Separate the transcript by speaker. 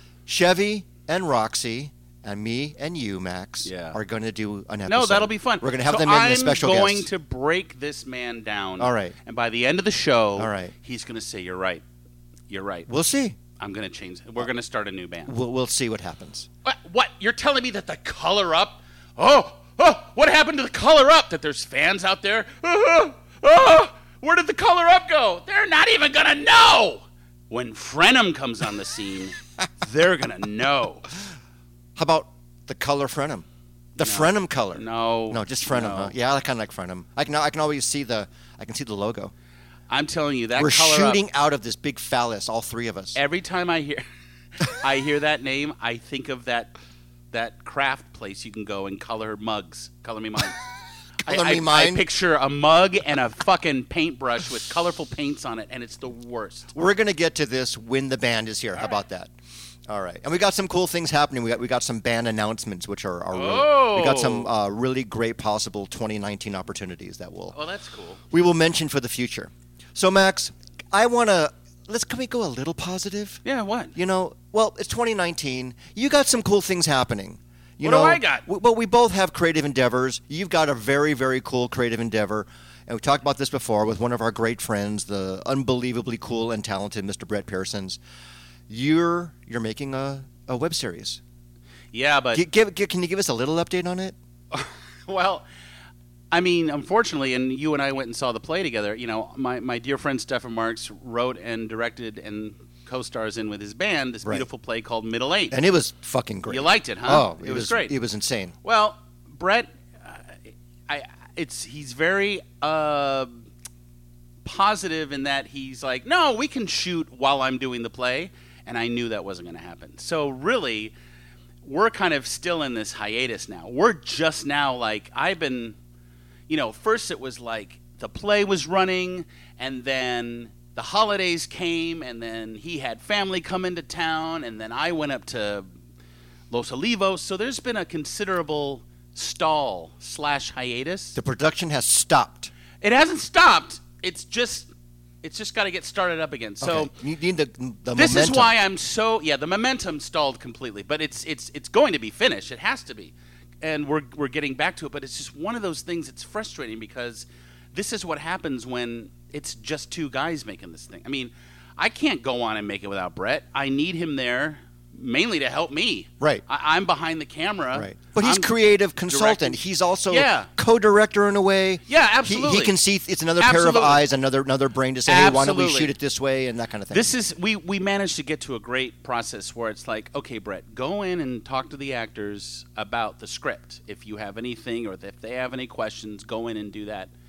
Speaker 1: Chevy and Roxy and me and you, Max,
Speaker 2: Yeah.
Speaker 1: are going to do an episode.
Speaker 2: No, that'll be fun.
Speaker 1: We're going to have
Speaker 2: So
Speaker 1: them in
Speaker 2: I'm
Speaker 1: as special
Speaker 2: going
Speaker 1: guests.
Speaker 2: to break this man down.
Speaker 1: All right.
Speaker 2: And by the end of the show,
Speaker 1: All right.
Speaker 2: he's going to say, "You're right. You're right.
Speaker 1: We'll see.
Speaker 2: I'm going to change. We're going to start a new band."
Speaker 1: We'll, we'll see what happens.
Speaker 2: What? what? You're telling me that the color up? Oh, oh! What happened to the color up? That there's fans out there? Oh, oh, where did the color up go? They're not even going to know. When Frenum comes on the scene, they're going to know.
Speaker 1: How about the color Frenum? The Frenum color.
Speaker 2: No.
Speaker 1: No, just Frenum.
Speaker 2: No.
Speaker 1: Huh? Yeah, I kind of like Frenum. I can, I can always see the, I can see the logo.
Speaker 2: I'm telling you that
Speaker 1: We're
Speaker 2: color up-
Speaker 1: shooting out of this big phallus, all three of us.
Speaker 2: every time I hear I hear that name, I think of that that craft place you can go and color mugs. Color me mine. I-
Speaker 1: Color
Speaker 2: I,
Speaker 1: me mine.
Speaker 2: I picture a mug and a fucking paintbrush with colorful paints on it, and it's the worst.
Speaker 1: We're gonna get to this when the band is here. How about that? All right, and we got some cool things happening. We got we got some band announcements, which are, are really, we got some uh, really great possible 2019 opportunities that will
Speaker 2: Well, that's cool.
Speaker 1: we will mention for the future. So Max, I wanna let's can we go a little positive?
Speaker 2: Yeah, what?
Speaker 1: You know, well it's 2019. You got some cool things happening. You
Speaker 2: What
Speaker 1: know,
Speaker 2: do I got?
Speaker 1: w- but we both have creative endeavors. You've got a very very cool creative endeavor. And we talked about this before with one of our great friends, the unbelievably cool and talented Mr. Brett Pearsons you're you're making a, a web series.
Speaker 2: Yeah, but
Speaker 1: Gi- give, gi- can you give us a little update on it?
Speaker 2: well, I mean, unfortunately, and you and I went and saw the play together. You know, my, my dear friend Stefan Marks wrote and directed and co-stars in with his band this
Speaker 1: Right.
Speaker 2: beautiful play called Middle Eight.
Speaker 1: And it was fucking great.
Speaker 2: You liked it, huh?
Speaker 1: Oh,
Speaker 2: it, was, great.
Speaker 1: It was insane.
Speaker 2: Well, Brett, uh, I it's he's very uh, positive in that he's like, no, we can shoot while I'm doing the play, and I knew that wasn't going to happen. So really, we're kind of still in this hiatus now. We're just now like I've been, you know, first it was like the play was running, and then. The holidays came, and then he had family come into town, and then I went up to Los Olivos. So there's been a considerable stall slash hiatus.
Speaker 1: The production has stopped.
Speaker 2: It hasn't stopped. It's just it's just got to get started up again. So
Speaker 1: Okay. you need the, the
Speaker 2: this
Speaker 1: momentum.
Speaker 2: is why I'm so yeah. The momentum stalled completely, but it's it's it's going to be finished. It has to be, and we're we're getting back to it. But it's just one of those things that's frustrating because this is what happens when it's just two guys making this thing. I mean, I can't go on and make it without Brett. I need him there mainly to help me.
Speaker 1: Right.
Speaker 2: I, I'm behind the camera.
Speaker 1: Right. But he's
Speaker 2: I'm
Speaker 1: creative consultant.
Speaker 2: directing.
Speaker 1: He's also
Speaker 2: Yeah.
Speaker 1: co-director in a way.
Speaker 2: Yeah,
Speaker 1: He- He,
Speaker 2: absolutely.
Speaker 1: can see it's another pair
Speaker 2: Absolutely.
Speaker 1: of eyes, another another brain to say, hey, why don't we
Speaker 2: Absolutely.
Speaker 1: shoot it this way and that kind of thing.
Speaker 2: This is we we managed to get to a great process where it's like, okay, Brett, go in and talk to the actors about the script. If you have anything or if they have any questions, go in and do that.